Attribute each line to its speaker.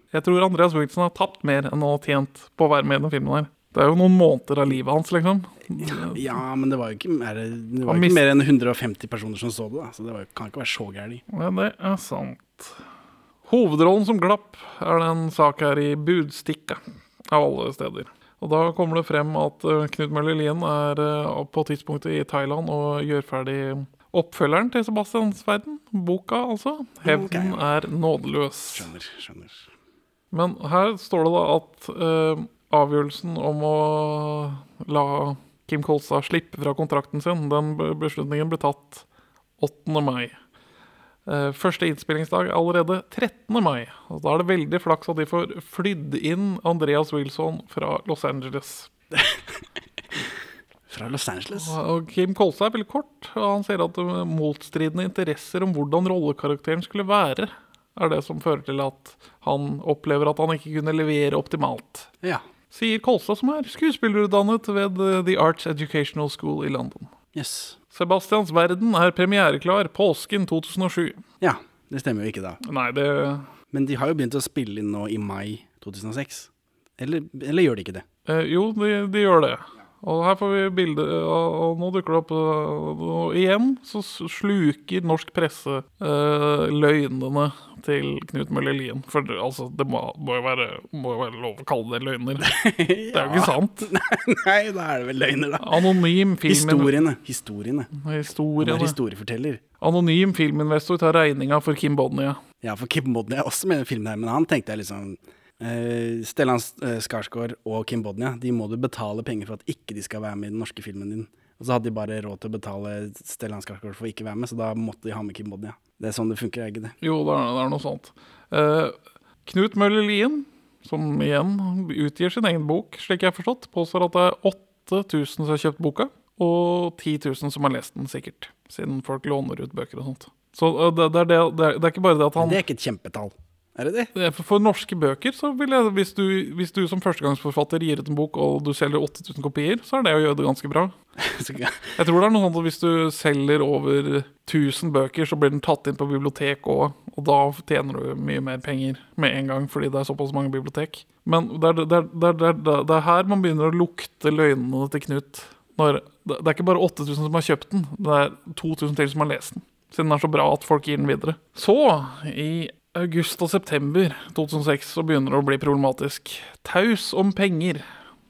Speaker 1: Jeg tror Andreas Wilson har tapt mer enn han har tjent på å være med i den filmen her. Det er jo noen måneder av livet hans, liksom.
Speaker 2: Ja, men det var jo ikke, mer- det var
Speaker 1: Han
Speaker 2: jo ikke
Speaker 1: mist-
Speaker 2: mer enn 150 personer som så det, da. Så det var, jo- kan ikke være så gærent.
Speaker 1: Ja, det er sant. Hovedrollen som glapp er det en sak her i Budstikka, av alle steder. Og da kommer det frem at eh, Knut Møller Lien er eh, på tidspunktet i Thailand og gjør ferdig oppfølgeren til Sebastiansverden. Boka, altså. Hevnen er nådeløs.
Speaker 2: Skjønner. skjønner.
Speaker 1: Men her står det da at eh, avgjørelsen om å la Kim Kolstad slippe fra kontrakten sin, den be- beslutningen ble tatt 8. mai. Eh, første innspillingsdag er allerede 13. mai. Og da er det veldig flaks at de får flydd inn Andreas Wilson fra Los Angeles.
Speaker 2: Fra Los Angeles?
Speaker 1: Og Kim Kolstad er veldig kort, og han sier at eh, motstridende interesser om hvordan rollekarakteren skulle være, er det som fører til at han opplever at han ikke kunne levere optimalt.
Speaker 2: Ja.
Speaker 1: sier Kolstad, som er skuespillerutdannet ved eh, The Arts Educational School i London.
Speaker 2: Jøss.
Speaker 1: Sebastians verden er premiereklar påsken 2007.
Speaker 2: Ja, det stemmer jo ikke, da.
Speaker 1: Nei, det
Speaker 2: Men de har jo begynt å spille inn nå i mai 2006. Eller, eller gjør de ikke det?
Speaker 1: eh, Jo, de, de gjør det. Og her får vi bilde, og, og nå dukker det opp eh, Og igjen så s- sluker norsk presse eh, løgnene til Knut Møller Lien. For det, altså, det må, må, jo være, må jo være lov å kalle det løgner. Det er jo ikke sant.
Speaker 2: Nei, da er det vel løgner, da.
Speaker 1: Anonym filmen...
Speaker 2: Historiene. Historiene. Han
Speaker 1: Historie.
Speaker 2: er historieforteller.
Speaker 1: Anonym filminvestor tar regninga for Kim Bodnia.
Speaker 2: Ja, for Kim Bodnia er også med i den filmen her, men han tenkte jeg liksom eh, Stellan eh, Skarsgård og Kim Bodnia, de må du betale penger for at ikke de skal være med i den norske filmen din. Og så hadde de bare råd til å betale Stellan Skarsgård for å ikke være med, så da måtte de ha med Kim Bodnia. Det er sånn det funker, er ikke det?
Speaker 1: Jo, det er, det er noe sånt. Eh, Knut Møller Lien, som igjen utgir sin egen bok, slik jeg har forstått, påstår at det er 8000 som har kjøpt boka, og 10 000 som har lest den, sikkert. Siden folk låner ut bøker og sånt. Så eh, det, det, er det, det, er, det er ikke bare det at han
Speaker 2: Det er ikke et kjempetall. Er det det?
Speaker 1: Eh, For, for norske bøker, så vil jeg, hvis du, hvis du som førstegangsforfatter gir ut en bok og du selger 8000 kopier, så er det å gjøre det ganske bra.
Speaker 2: Så, ja.
Speaker 1: Jeg tror det er noe sånt at hvis du selger over 1000 bøker, så blir den tatt inn på bibliotek òg, og da tjener du mye mer penger med en gang, fordi det er såpass mange bibliotek. Men det er, det er, det er, det er, det er her man begynner å lukte løgnene til Knut. Når, det det er ikke bare 8000 som har kjøpt den, det er 2000 til som har lest den. Siden den er så bra at folk gir den videre. Så, i august og september 2006, så begynner det å bli problematisk. Taus om penger.